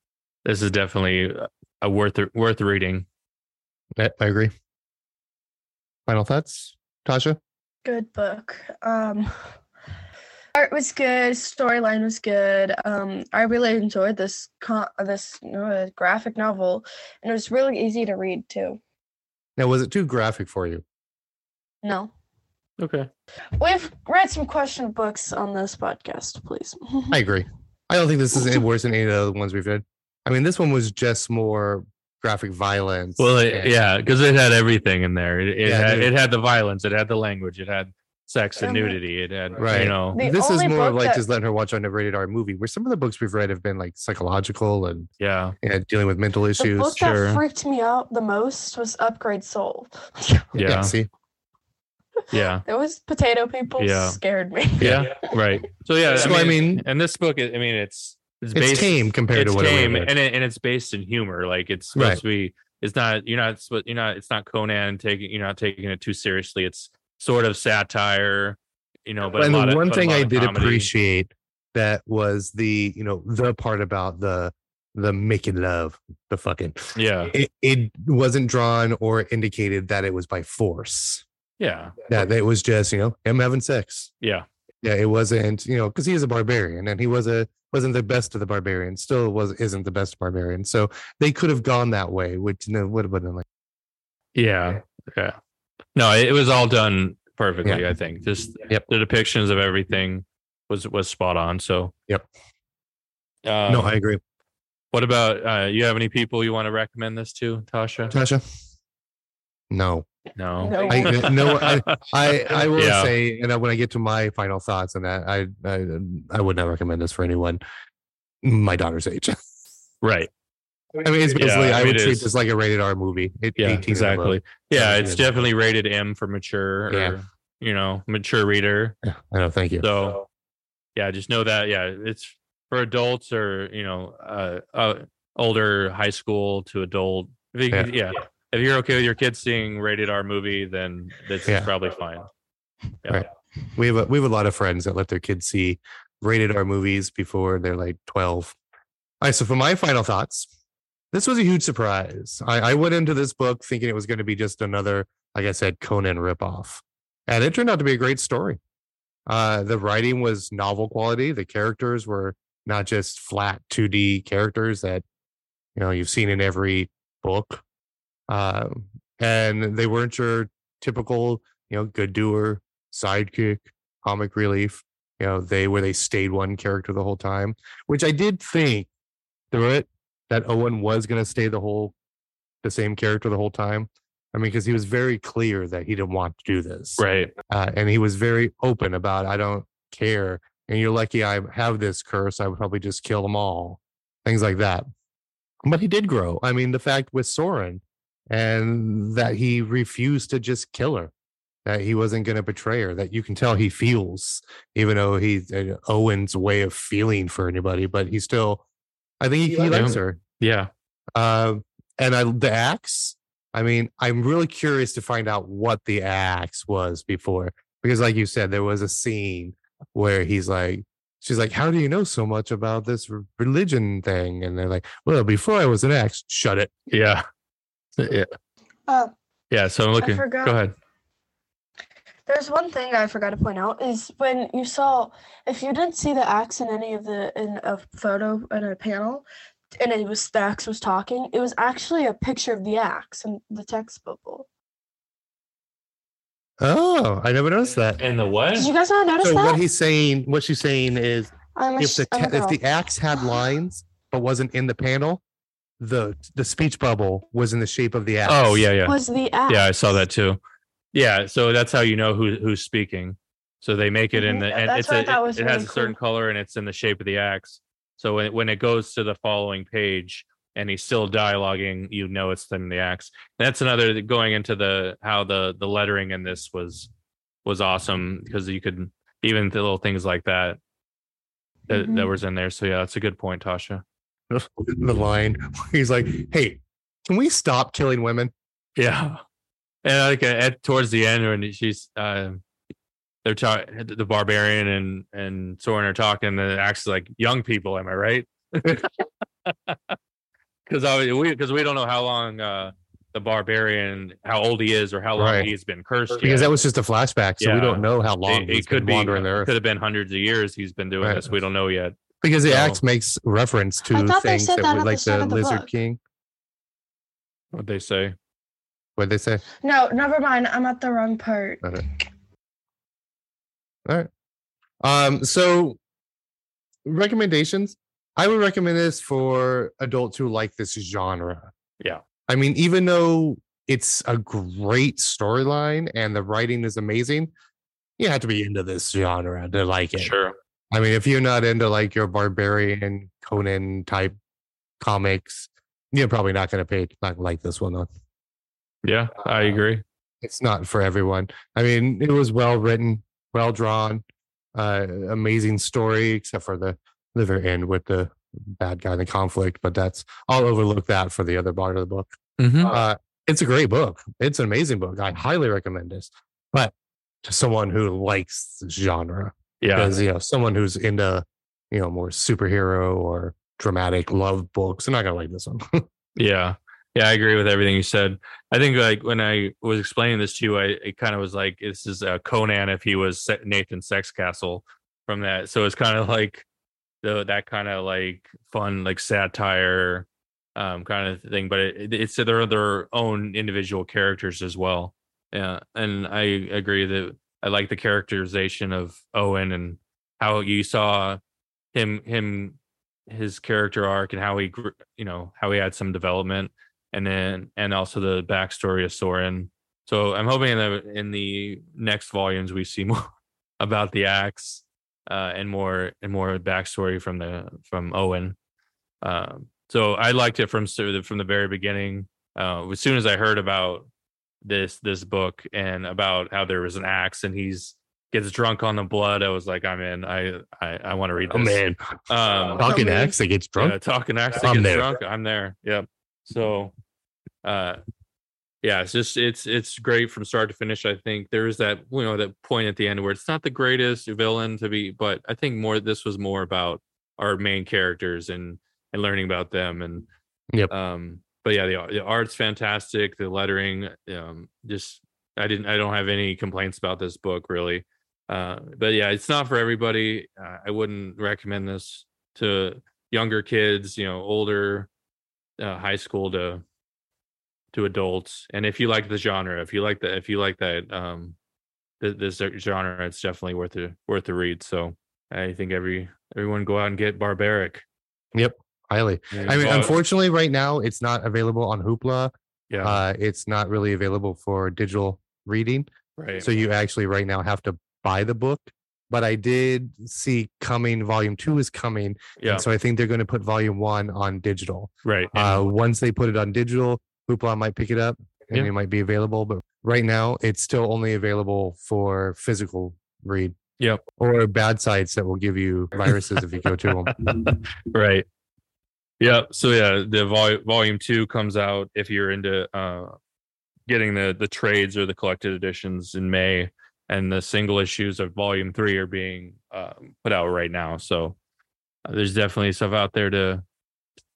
this is definitely a worth worth reading. I, I agree. Final thoughts, Tasha? good book. Um, art was good, storyline was good. Um, I really enjoyed this con- this uh, graphic novel, and it was really easy to read too. Now, was it too graphic for you? No, Okay. we've read some questionable books on this podcast. Please, I agree. I don't think this is any worse than any of the other ones we've read. I mean, this one was just more graphic violence. Well, it, and- yeah, because it had everything in there. It, it, Yeah, had, dude. it had the violence, it had the language, it had sex and Yeah, but- nudity, it had Right. you know The this is only more of book like that- just letting her watch on a rated R movie, where some of the books we've read have been like psychological and yeah you know, dealing with mental the issues. book sure. that freaked me out the most was Upgrade Soul. yeah see, yeah Those potato people Yeah. scared me. yeah, right. So yeah, So, I mean- and this book, I I mean, it's it's, it's based, tame compared it's to what it tame, we read. and it, and it's based in humor. Like it's supposed Right. to be. It's not. You're not. supposed- You're not. It's not Conan taking. You're not taking it too seriously. It's sort of satire. You know, but a and lot the of- one but a thing lot I of did comedy. appreciate that was the you know the part about the the making love, the fucking. Yeah, It, it wasn't drawn or indicated that it was by force. yeah, That it was just you know him having sex. yeah, yeah it wasn't you know because he is a barbarian and he was a wasn't the best of the barbarians still was isn't the best barbarian so they could have gone that way which you know, would have been like yeah, yeah. No, it, it was all done perfectly. I think just Yep. the depictions of everything was was spot on. So Yep. Uh, no i agree What about uh you have any people you want to recommend this to, Tasha? tasha no No. No. I- uh, no, i i will Yeah. say and I, when i get to my final thoughts on that I, I i would not recommend this for anyone my daughter's age right. i mean it's Yeah, basically i it would treat is. this like a rated r movie it, Yeah, 18 and exactly. above. Yeah, Yeah. it's definitely rated M for mature or Yeah. you know, mature reader. i know thank you So yeah, just know that yeah, it's for adults or, you know, uh, uh older high school to adult. If you- yeah. Yeah. If you're okay with your kids seeing rated R movie, then this Yeah. is probably fine. Yeah. Right. we have a, we have a lot of friends that let their kids see rated R movies before they're like 12. All right, so for my final thoughts, this was a huge surprise. I, I went into this book thinking it was going to be just another, like I said, Conan ripoff. And it turned out to be a great story. Uh, the writing was novel quality. The characters were not just flat 2D characters that, you know, you've seen in every book. Uh, and they weren't your typical, you know, good doer, sidekick, comic relief. You know, they where they stayed one character the whole time, which I did think through it that Owen was going to stay the whole the same character the whole time. I mean, because he was very clear that he didn't want to do this, Right. uh, and he was very open about I don't care, and you're lucky I have this curse. I would probably just kill them all, things like that. But he did grow. I mean, the fact with Soren, and that he refused to just kill her, that he wasn't going to betray her. That you can tell he feels, even though he's uh, Owen's way of feeling for anybody, but he still, I think he, he likes likes him. her. Yeah. Uh, and I, the axe. I mean, I'm really curious to find out what the axe was before, because, like you said, there was a scene where he's like, she's like, "How do you know so much about this r- religion thing?" And they're like, "Well, before I was an axe. Shut it." Yeah. Yeah. Oh, Yeah. So I'm looking. Go forgot. ahead. there's one thing I forgot to point out is when you saw, if you didn't see the axe in any of the in a photo in a panel, and it was the axe was talking, it was actually a picture of the axe in the text bubble. Oh, I never noticed that. And the what? Did you guys not notice So that? what he's saying, what she's saying is, I'm a if the sh- I'm a te- if the girl. axe had lines but wasn't in the panel, the the speech bubble was in the shape of the axe. Oh yeah, yeah, was the axe. yeah. I saw that too. Yeah. So that's how you know who who's speaking. So they make it in Mhm. the Yeah, and that's it's what I a, thought it, was it really has a certain color and it's in the shape of the axe. So when when it goes to the following page and he's still dialoguing, you know it's them the axe. that's another going into the how the the lettering in this was was awesome because you could even the little things like that that, that Mhm. was in there. So yeah, that's a good point, Tasha. the line where he's like, "Hey, can we stop killing women?" Yeah. And like at towards the end when she's uh they're talking the barbarian and and Soren are talking and it acts like young people, am I right? Cause I we cause we don't know how long uh the barbarian how old he is or how long Right. he's been cursed yet. Because that was just a flashback, so Yeah. we don't know how long it, he's it could be been wandering the could earth. have been hundreds of years he's been doing Right. this. We don't know yet. Because the so- axe makes reference to I thought they things said that, that were on the like side the, of the Lizard book. King. What they say. What they say? No, never mind. I'm at the wrong part. Okay. Um, so recommendations. I would recommend this for adults who like this genre. Yeah. I mean, even though it's a great storyline and the writing is amazing, you have to be into this genre to like it. Sure. I mean, if you're not into like your barbarian Conan type comics, you're probably not going to pay not gonna like this one. Though. Yeah, I agree. It's not for everyone. I mean, it was well written, well drawn, uh, amazing story, except for the the very end with the bad guy and the conflict. But that's I'll overlook that for the other part of the book. Uh, it's a great book. It's an amazing book. I highly recommend this. But to someone who likes this genre, Yeah. because you know someone who's into you know more superhero or dramatic love books they're not gonna like this one Yeah. Yeah, I agree with everything you said. I think like when I was explaining this to you, I it kind of was like this is uh, Conan if he was Se- Nathan Sexcastle from that. So it's kind of like the that kind of like fun like satire um kind of thing, but it, it's their their own individual characters as well. Yeah, and I agree that I like the characterization of Owen and how you saw him him his character arc and how he grew, you know, how he had some development and then and also the backstory of Soren. So I'm hoping in the in the next volumes we see more about the axe uh, and more and more backstory from the from Owen. Um, so I liked it from so the- from the very beginning. Uh, as soon as I heard about this this book and about how there was an axe and he's gets drunk on the blood, I was like, I'm in. I I, I want to read this. Oh, Um, talking Oh, man. axe that gets drunk yeah, talking axe I'm I'm there. drunk. I'm there. Yep. So uh yeah, it's just it's it's great from start to finish. I think there is that you know that point at the end where it's not the greatest villain to be, but I think more this was more about our main characters and and learning about them and Yep. Um, but yeah, the, the art's fantastic. The lettering, um, just I didn't, I don't have any complaints about this book really. Uh, but yeah, it's not for everybody. Uh, I wouldn't recommend this to younger kids. You know, older, uh, high school to to adults. And if you like the genre, if you like the, if you like that, um, th- this genre, it's definitely worth a worth a read. So I think every everyone go out and get Barbaric. Highly. I mean, Well, unfortunately, right now it's not available on Hoopla. yeah, Uh, it's not really available for digital reading. right. So you actually right now have to buy the book. But I did see coming volume two is coming. yeah, And so I think they're going to put volume one on digital. right. Uh, once they put it on digital, Hoopla might pick it up and Yeah. it might be available. But right now it's still only available for physical read. Yep. Or bad sites that will give you viruses if you go to them. right yeah so yeah the vol- volume two comes out if you're into uh getting the the trades or the collected editions in may and the single issues of volume three are being um, put out right now so uh, there's definitely stuff out there to